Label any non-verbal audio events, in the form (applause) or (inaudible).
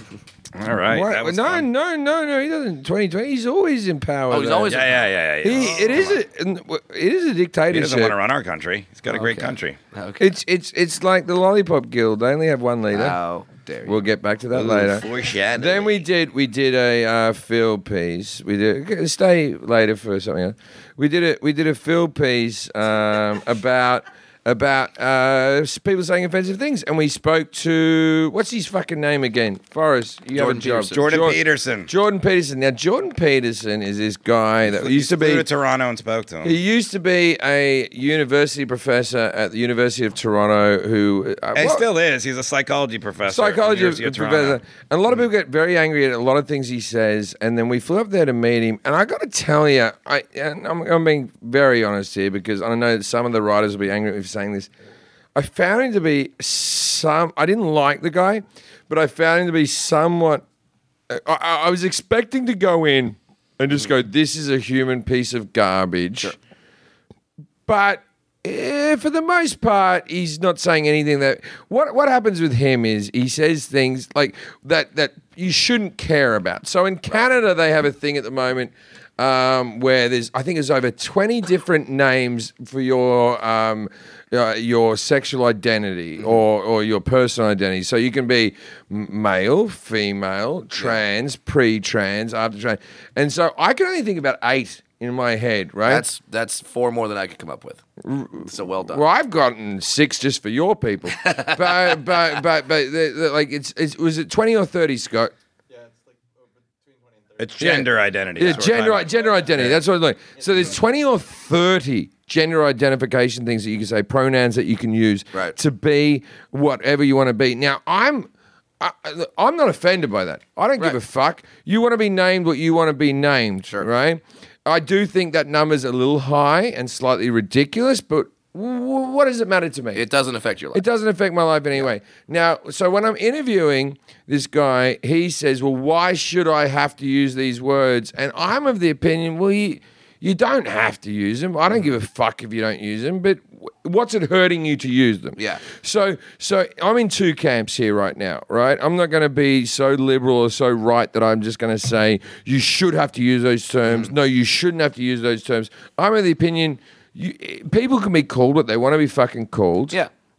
All right. What? that was no, fun. no, no, no. He doesn't. Twenty twenty. He's always in power. Oh, he's though. always- Yeah, yeah, yeah, yeah. yeah. He, it is a n- w- it is a dictatorship. He doesn't want to run our country. He's got a great country. Okay. It's it's it's like the Lollipop Guild. They only have one leader. How dare you? We'll get back to that later. Foreshadowing. uh, Then we did we did a uh, field piece. We did okay, stay later for something. Else. We did it. We did a field piece um, (laughs) about about uh, s- people saying offensive things, and we spoke to what's his fucking name again? Forrest. You have a Jordan job. Peterson. Jordan Jor- Peterson. Jordan Peterson. Now Jordan Peterson is this guy that He used to flew be to Toronto and spoke to him. he used to be a university professor at the University of Toronto who uh, And he well, still is. He's a psychology professor. psychology at the University of Toronto. professor. And a lot of people get very angry at a lot of things he says. And then we flew up there to meet him. And I got to tell you, I and I'm, I'm being very honest here because I know that some of the writers will be angry at me for saying this. I found him to be some. I didn't like the guy, but I found him to be somewhat I, I I was expecting to go in and just go, this is a human piece of garbage. But eh, for the most part, he's not saying anything that. What what happens with him is he says things like that that you shouldn't care about. So in Canada, they have a thing at the moment. Um, where there's, I think there's over twenty different names for your um, uh, your sexual identity or, or your personal identity. So you can be m- male, female, trans, pre-trans, after trans, and so I can only think about eight in my head. Right? That's that's four more than I could come up with. So well done. Well, I've gotten six just for your (laughs) people, but but but but the, the, like it's, it's was it twenty or thirty, Scott? It's gender identity. Yeah, That's what we're gender talking gender identity. That's what I'm like. So there's twenty or thirty gender identification things that you can say, pronouns that you can use Right. to be whatever you want to be. Now, I'm. I, I- I'm not offended by that. I don't give Right. a fuck. You want to be named what you want to be named, right? I do think that number's a little high and slightly ridiculous, but w- what does it matter to me? It doesn't affect your life. It doesn't affect my life anyway. Now, so when I'm interviewing this guy, he says, "Well, why should I have to use these words?" And I'm of the opinion, well, you you don't have to use them. I don't Mm-hmm. give a fuck if you don't use them, but w- what's it hurting you to use them? Yeah. So so I'm in two camps here right now, right? I'm not going to be so liberal or so right that I'm just going to say you should have to use those Mm. terms. No, you shouldn't have to use those terms. I'm of the opinion you, people can be called what they want to be fucking called Yeah.